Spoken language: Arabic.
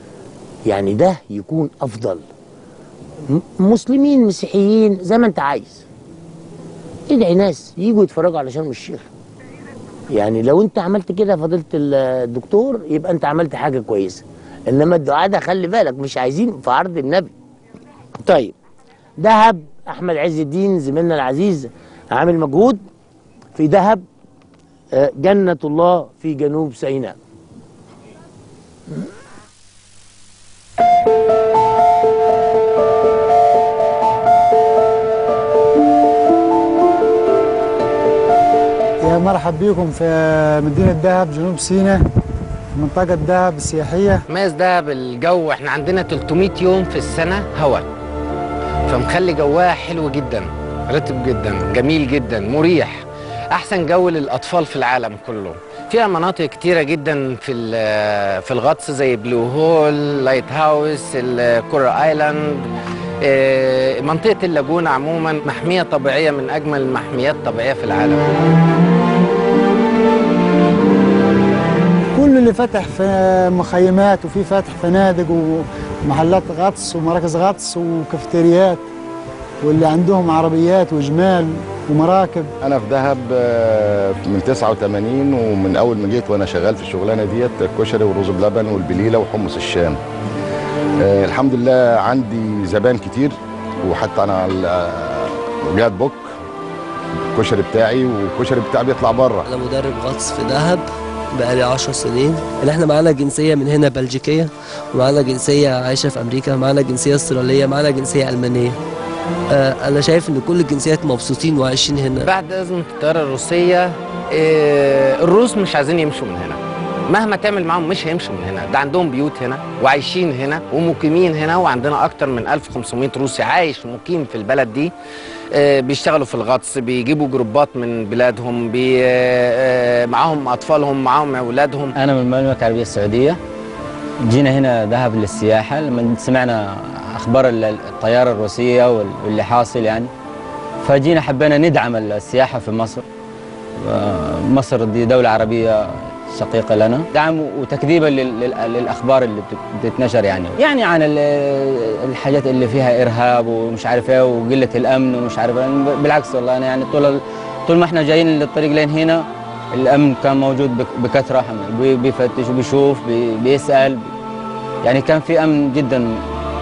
يعني ده يكون أفضل. مسلمين مسيحيين زي ما انت عايز. ادعي ناس يجوا يتفرجوا على شرم الشيخ. يعني لو انت عملت كده فضيله الدكتور يبقى انت عملت حاجة كويسة. انما الدعاء ده خلي بالك مش عايزين في عرض النبي. طيب دهب أحمد عز الدين زميلنا العزيز عامل مجهود في دهب. آه، جنة الله في جنوب سيناء. مرحب بكم في مدينة دهب جنوب سيناء منطقة دهب السياحية. ماس ده بالجو إحنا عندنا 300 يوم في السنة هواء فمخلي جواها حلو جدا رطب جدا جميل جدا مريح. أحسن جو للأطفال في العالم كله. فيها مناطق كتيرة جدا في في الغطس زي بلو هول لايت هاوس الكورا ايلاند منطقة اللاجونة عموما محمية طبيعية من أجمل المحميات الطبيعية في العالم. كل اللي فتح في مخيمات وفي فاتح فنادق ومحلات غطس ومراكز غطس وكافيتريات واللي عندهم عربيات وجمال ومراكب. أنا في دهب آه، من 89 ومن أول ما جيت وأنا شغال في الشغلانة ديت الكشري والرز بلبن والبليلة وحمص الشام. آه، الحمد لله عندي زبائن كتير وحتى أنا على آه، جهه بوك. الكشري بتاعي والكشري بتاعي بيطلع بره. أنا مدرب غطس في دهب بقالي عشر سنين. اللي إحنا معانا جنسية من هنا بلجيكية ومعانا جنسية عايشة في أمريكا معانا جنسية أسترالية معانا جنسية ألمانية. آه أنا شايف إن كل الجنسيات مبسوطين وعايشين هنا. بعد أزمة الطيارة الروسية آه، الروس مش عايزين يمشوا من هنا. مهما تعمل معاهم مش هيمشوا من هنا. ده عندهم بيوت هنا وعايشين هنا ومقيمين هنا وعندنا أكتر من 1500 روسي عايش ومقيم في البلد دي. آه، بيشتغلوا في الغطس بيجيبوا جروبات من بلادهم بي آه، معاهم أطفالهم معاهم أولادهم. أنا من المملكة العربية السعودية. جينا هنا ذهب للسياحة. لما سمعنا أخبار ال- الطيارة الروسية وال- واللي حاصل يعني. فجينا حبينا ندعم السياحة في مصر. آه، مصر دي دولة عربية شقيقة لنا. دعم وتكذيبا لل- لل- للأخبار اللي بت- بتتنشر يعني. يعني عن ال- الحاجات اللي فيها إرهاب ومش عارف إيه وقلة الأمن ومش عارف إيه. بالعكس والله أنا يعني طول طول ما إحنا جايين للطريق لين هنا الأمن كان موجود بك- بكثرة. بي- بيفتش وبيشوف بي- بيسأل. يعني كان في أمن جدا